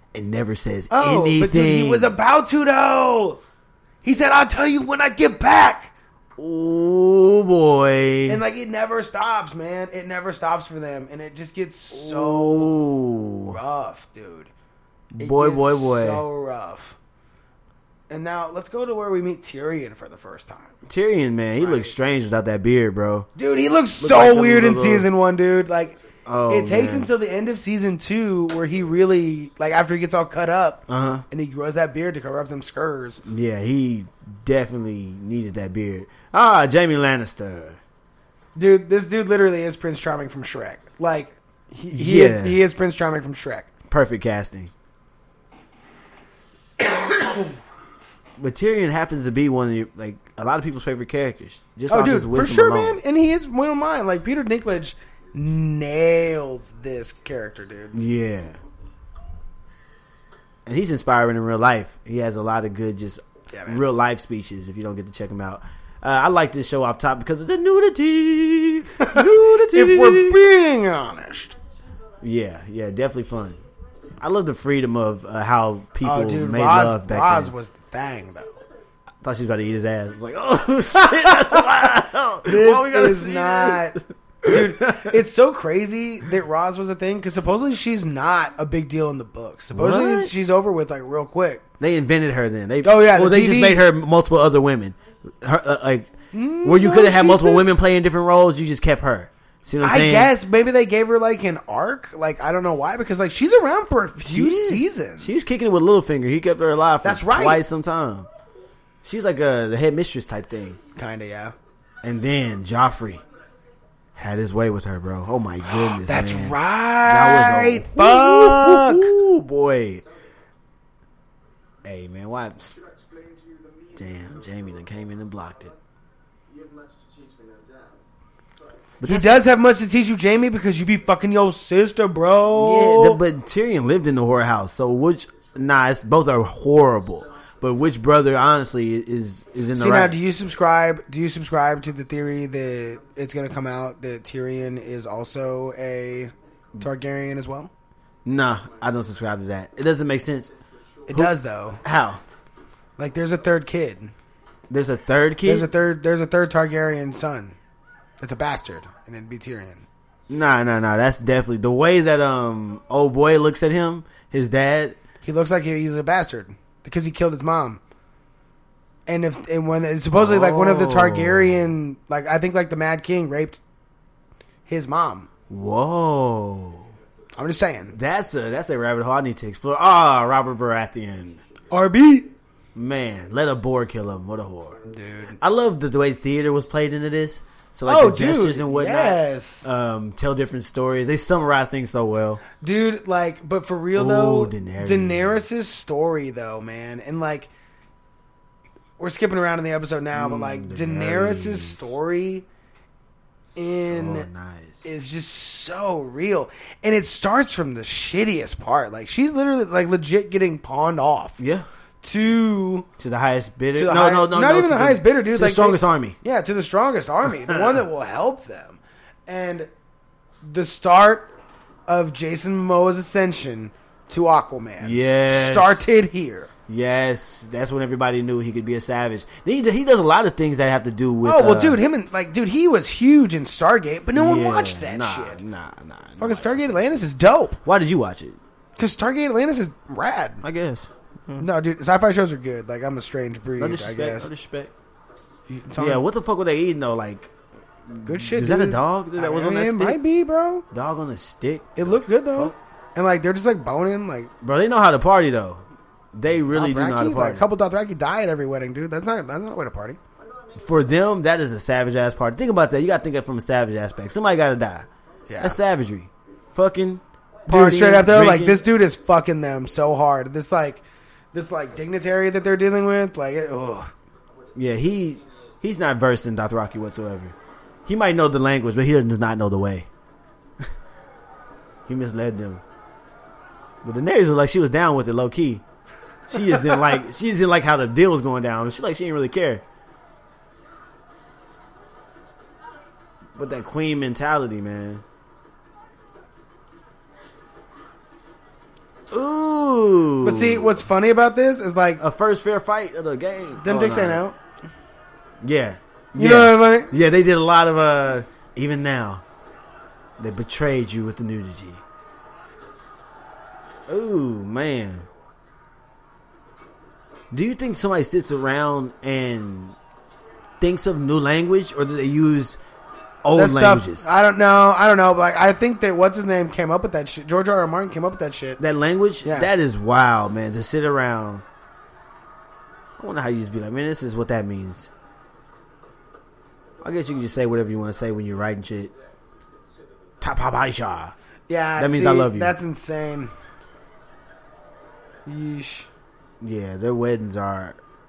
And never says Oh, anything. but dude, he was about to though. He said, "I'll tell you when I get back." Oh boy. And like, it never stops, man. It never stops for them, and it just gets so oh rough, dude. It boy, gets boy, boy. so rough. And now let's go to where we meet Tyrion for the first time. Tyrion, man, he looks strange without that beard, bro. Dude, he looks Looks so like a weird in little- season one, dude. Like, Oh, it takes man. until the end of season two where he really, like, after he gets all cut up Uh huh. and he grows that beard to cover up them scurs. Yeah, he definitely needed that beard. Ah, Jamie Lannister. Dude, this dude literally is Prince Charming from Shrek. Like, he, he, is, Yeah. he is Prince Charming from Shrek. Perfect casting. but Tyrion happens to be one of your, like a lot of people's favorite characters. Just Oh, off dude, his for wisdom sure, alone. man. And he is well mine. Like, Peter Dinklage nails this character, dude. Yeah. And he's inspiring in real life. He has a lot of good, just Yeah, man. real life speeches. If you don't get to check him out, uh, I like this show off top because of the nudity. Nudity. If we're being honest. Yeah, yeah, definitely fun. I love the freedom of uh, how people Oh, dude, made Roz, love back Roz then. was the thing, though. I thought she was about to eat his ass. I was like, oh shit, that's wild. This Why we gotta is see not. this? Dude, it's so crazy that Roz was a thing because supposedly she's not a big deal in the book. Supposedly What? she's over with like real quick. They invented her then. They Oh, yeah, well, the they TV. just made her multiple other women. Her uh, like where you Mm, no, could have had she's multiple this- women playing different roles. You just kept her. See what I'm I saying? guess maybe they gave her like an arc. Like I don't know why because like she's around for a She few is. seasons. She's kicking it with Littlefinger. He kept her alive. For That's right. Quite some time. She's like a the head mistress type thing. kind of yeah. And then Joffrey had his way with her, bro. Oh my goodness, That's man. That right. was a- Fuck. Ooh, Oh, boy. Hey man, why? Damn, Jamie done came in and blocked it. But He that's- does have much to teach you, Jamie, because you be fucking your sister, bro. Yeah, the, but Tyrion lived in the whorehouse, so which? Nah, it's, both are horrible. But which brother, honestly, is is in the See now, right? do you subscribe? Do you subscribe to the theory that it's going to come out that Tyrion is also a Targaryen as well? nah, I don't subscribe to that. It doesn't make sense. It does though. How? Like, there's a third kid. There's a third kid. There's a third. There's a third Targaryen son. It's a bastard, and it'd be Tyrion. Nah, nah, nah. That's definitely the way that um old boy looks at him, his dad. He looks like he's a bastard because he killed his mom. And if and when and supposedly like one of the Oh. Targaryen, like I think like the Mad King raped his mom. Whoa, I'm just saying. that's a that's a rabbit hole I need to explore. Ah, Robert Baratheon, RB, man, let a boar kill him. What a whore! dude. I love the, the way theater was played into this. So like Oh, the gestures dude, and whatnot, yes. um, tell different stories. They summarize things so well. dude like but for real Ooh, though Oh, Daenerys. daenerys's story though man and like Mm, we're skipping around in the episode now but like daenerys's Daenerys. story in so Oh, nice. is just so real. And it starts from the shittiest part. Like she's literally like legit getting pawned off yeah. to To the highest bidder. to the no, high- no, no, not no, even to the highest bidder, dude. To like the strongest they- army. Yeah, to the strongest army, the one that will help them. And the start of Jason Momoa's ascension to Aquaman, Yes. started here. Yes, that's when everybody knew he could be a savage. He, he does a lot of things that have to do with. Oh well, uh, dude, him and like, dude, he was huge in Stargate, but no one yeah, watched that nah, shit. Nah, nah, nah. Fucking Stargate Atlantis is dope Why did you watch it? because Stargate Atlantis is rad. I guess. No, dude, sci-fi shows are good. Like I'm a strange breed, No I disrespect. guess. No disrespect. It's on- Yeah, what the fuck were they eating though? Like good shit. is that a dude. dog that I was on mean, that It stick? might be, bro. dog on a stick, It looked good though, fuck? and like they're just like boning like bro. They know how to party though. They really do know how to Dothraki. Like party. a couple Dothraki die at every wedding, dude. That's not that's not a way to party. For them, that is a savage ass party. Think about that. You got to think of it from a savage aspect. Somebody got to die. Yeah, That's savagery. Fucking. dude. partying, Straight up though, like drinking. this dude is fucking them so hard. This like this like dignitary that they're dealing with, like it, ugh. Yeah, he he's not versed in Dothraki whatsoever. He might know the language, but he does not know the way. he misled them. But Daenerys was like she was down with it low key. She just didn't like she just didn't like how the deal was going down. She like she didn't really care. But that queen mentality, man. Ooh. Oh, But see, what's funny about this is like a first fair fight of the game. them Oh, dicks no. ain't out. Yeah. You yeah. know what I mean? Yeah, they did a lot of uh even now. They betrayed you with the nudity. Ooh, man. Do you think somebody sits around and thinks of new language or do they use old That languages? stuff. I don't know. I don't know. But like, I think that what's his name came up with that shit. George R. R. Martin came up with that shit. that language? Yeah. That is wild, man, to sit around. I wonder how you just be like, man, this is what that means. I guess you can just say whatever you want to say when you're writing shit. Tapabaisha. Yeah, That means I see, love you. That's insane. Yeesh. Yeah, their weddings are